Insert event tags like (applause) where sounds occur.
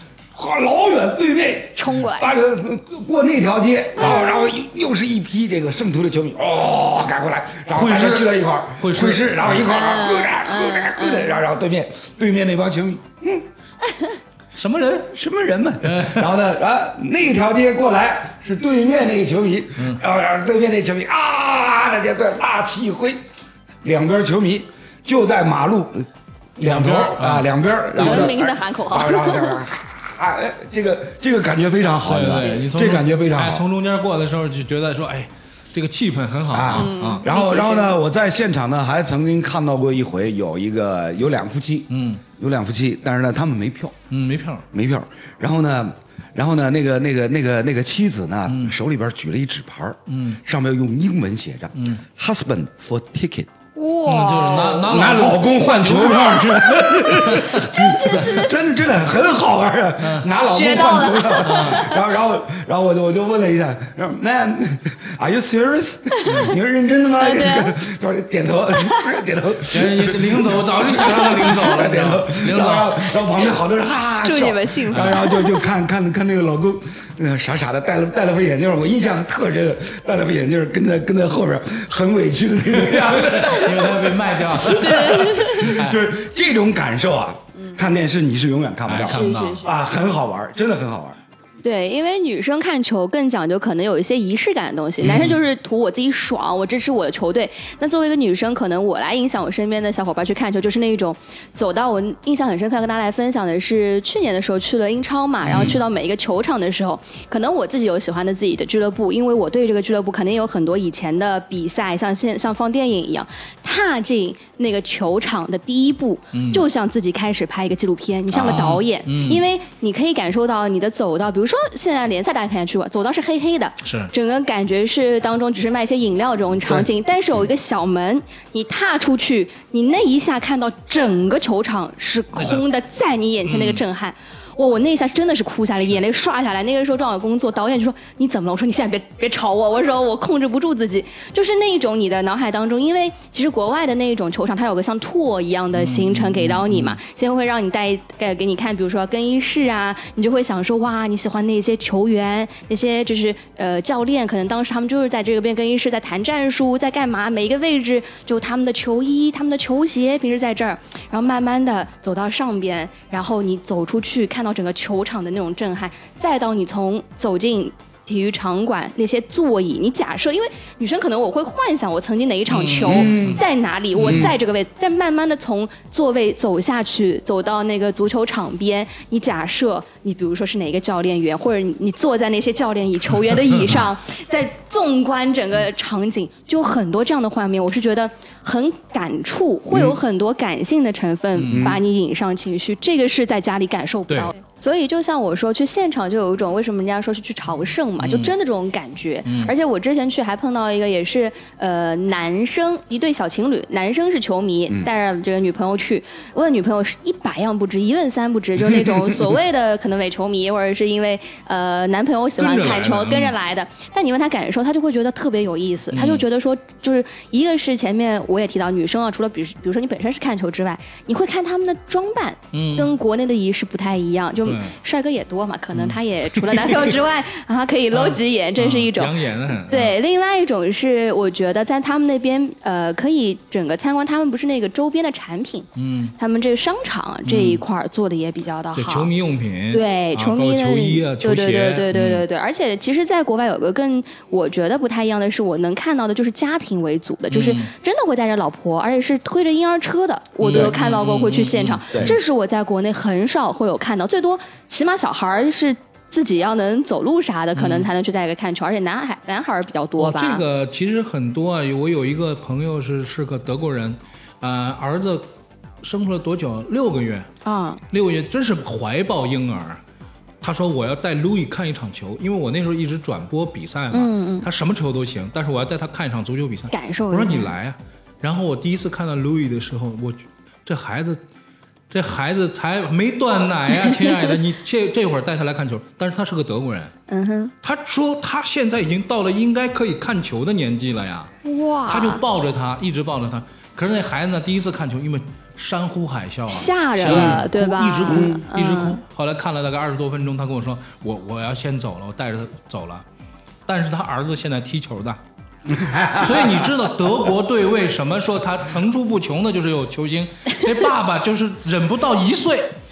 哇老远对面冲过来那个过那条街，然后然后又又是一批这个圣徒的球迷，哦，赶过来，然后大家会师聚到一块儿，会师嗯师，然后一块嗯儿，呼的呼的呼的，然后然后对面对面那帮球迷，什么人？什么人们？ (laughs) 然后呢，啊，那条街过来是对面那个球迷，嗯然后然后对面那球迷啊，大家在大气一挥，两边球迷就在马路呃两头两边啊，两边，然后文就明地喊口号啊然后在 (laughs) 那儿啊，哎这个这个感觉非常好，对是吧对，你从这中感觉非常哎好，从中间过的时候就觉得说，哎，这个气氛很好啊嗯啊，然后，然后呢？我在现场呢，还曾经看到过一回，有一个有两夫妻，嗯，有两夫妻，但是呢，他们没票，嗯，没票，没票。然后呢，然后呢，那个那个那个那个妻子呢，手里边举了一纸牌嗯，上面用英文写着，嗯，husband for ticket，嗯，哦就是拿拿拿老老公换球票，真 (laughs) 的， (laughs) 真的真的很好玩啊！拿老公学到换了球票，然后然后然后我就我就问了一下，然后 Man，are you serious？你是认真的吗？对啊 (laughs) 他说点头，点头。人 (laughs) 领走，早就想让他领走了，点头，领然后走。然后旁边好多人哈哈哈祝笑你们幸福然后然后就就看看看那个老公，呃，傻傻的戴了戴了副眼镜儿，我印象特深，戴了副眼镜儿跟在跟在后边儿很委屈的那个样子。 (laughs) 因为他要被卖掉，就是嗯这种感受啊，看电视你是永远看不哎，到看不到是是是啊，很好玩儿，真的很好玩儿。对，因为女生看球更讲究可能有一些仪式感的东西，嗯男生就是图我自己爽，我支持我的球队。那作为一个女生，可能我来影响我身边的小伙伴去看球，就是那一种走到我印象很深刻，跟大家来分享的是去年的时候去了英超嘛，然后去嗯到每一个球场的时候，可能我自己有喜欢的自己的俱乐部，因为我对这个俱乐部肯定有很多以前的比赛，像现像放电影一样，踏进那个球场的第一步，就像自己开始拍一个纪录片，你像个导演，因为你可以感受到你的走道，比如说现在联赛大家看下去吧，走道是黑黑的，是整个感觉是当中只是卖一些饮料这种场景，但是有一个小门，你踏出去，你那一下看到整个球场是空的，在你眼前那个震撼。哇！我那一下真的是哭下来，眼泪刷下来。那个时候正好工作，导演就说：“你怎么了？”我说：“你现在别别吵我。”我说：“我控制不住自己。”就是那一种你的脑海当中，因为其实国外的那一种球场，它有个像 tour 一样的行程给到你嘛，先会让你带带给你看，比如说更衣室啊，你就会想说：“哇，你喜欢那些球员，那些就是呃教练，可能当时他们就是在这个边更衣室在谈战术，在干嘛？每一个位置就他们的球衣、他们的球鞋，平时在这儿，然后慢慢的走到上边，然后你走出去，看到整个球场的那种震撼，再到你从走进。体育场馆那些座椅，你假设，因为女生可能我会幻想我曾经哪一场球在哪里，我在这个位置，但慢慢的从座位走下去，走到那个足球场边，你假设你比如说是哪一个教练员，或者你你坐在那些教练椅、球员的椅上， (laughs) 在纵观整个场景，就有很多这样的画面，我是觉得很感触，会有很多感性的成分把你引上情绪，这个是在家里感受不到的。所以就像我说，去现场就有一种为什么人家说是去朝圣嗯嘛，就真的这种感觉。而且我之前去还碰到一个也是呃男生一对小情侣，男生是球迷，嗯带着这个女朋友去，问女朋友是一百样不知，一问三不知，就是那种所谓的可能伪球迷，或者是因为呃男朋友喜欢跟着来看的球嗯跟着来的。但你问他感受，他就会觉得特别有意思，他就觉得说就是一个是前面我也提到女生啊，除了比比如说你本身是看球之外，你会看他们的装扮，嗯跟国内的仪式不太一样，就对嗯帅哥也多嘛，可能他也除了男朋友 (laughs) 之外啊，可以搂几眼，这是一种。养眼的很。啊对，另外一种是我觉得在他们那边，呃，可以整个参观他们不是那个周边的产品，嗯，他们这个商场这一块儿做的也比较的对，好。球迷用品，对，啊球迷包的括球衣啊，球对鞋，对嗯对对对对对。而且其实，在国外有个更我觉得不太一样的是，我能看到的就是家庭为主的，嗯就是真的会带着老婆，而且是推着婴儿车的，我都有看到过嗯会去现场。这是我在国内很少会有看到，最多起码小孩儿是。自己要能走路啥的，可能才能去带个看球，而且男孩男孩儿比较嗯多哦吧。这个其实很多啊，我有一个朋友是是个德国人，呃，儿子生出来多久？六个月，啊，六个月真是怀抱婴儿。他说我要带 Louis 看一场球，因为我那时候一直转播比赛嘛，嗯嗯他什么球都行，但是我要带他看一场足球比赛。感受我一下。说你来啊，然后我第一次看到 Louis 的时候，我这孩子。这孩子才没断奶啊，亲爱的，你这这会儿带他来看球，但是他是个德国人，嗯哼，他说他现在已经到了应该可以看球的年纪了呀，哇，他就抱着他，一直抱着他。可是那孩子呢，第一次看球，因为山呼海啸啊，吓人吓了，对哭吧？一直哭，一直哭嗯。后来看了大概二十多分钟，他跟我说：“我我要先走了，我带着他走了。”但是他儿子现在踢球的，所以你知道德国队为什么说他层出不穷的，就是有球星。那爸爸就是忍不到一岁，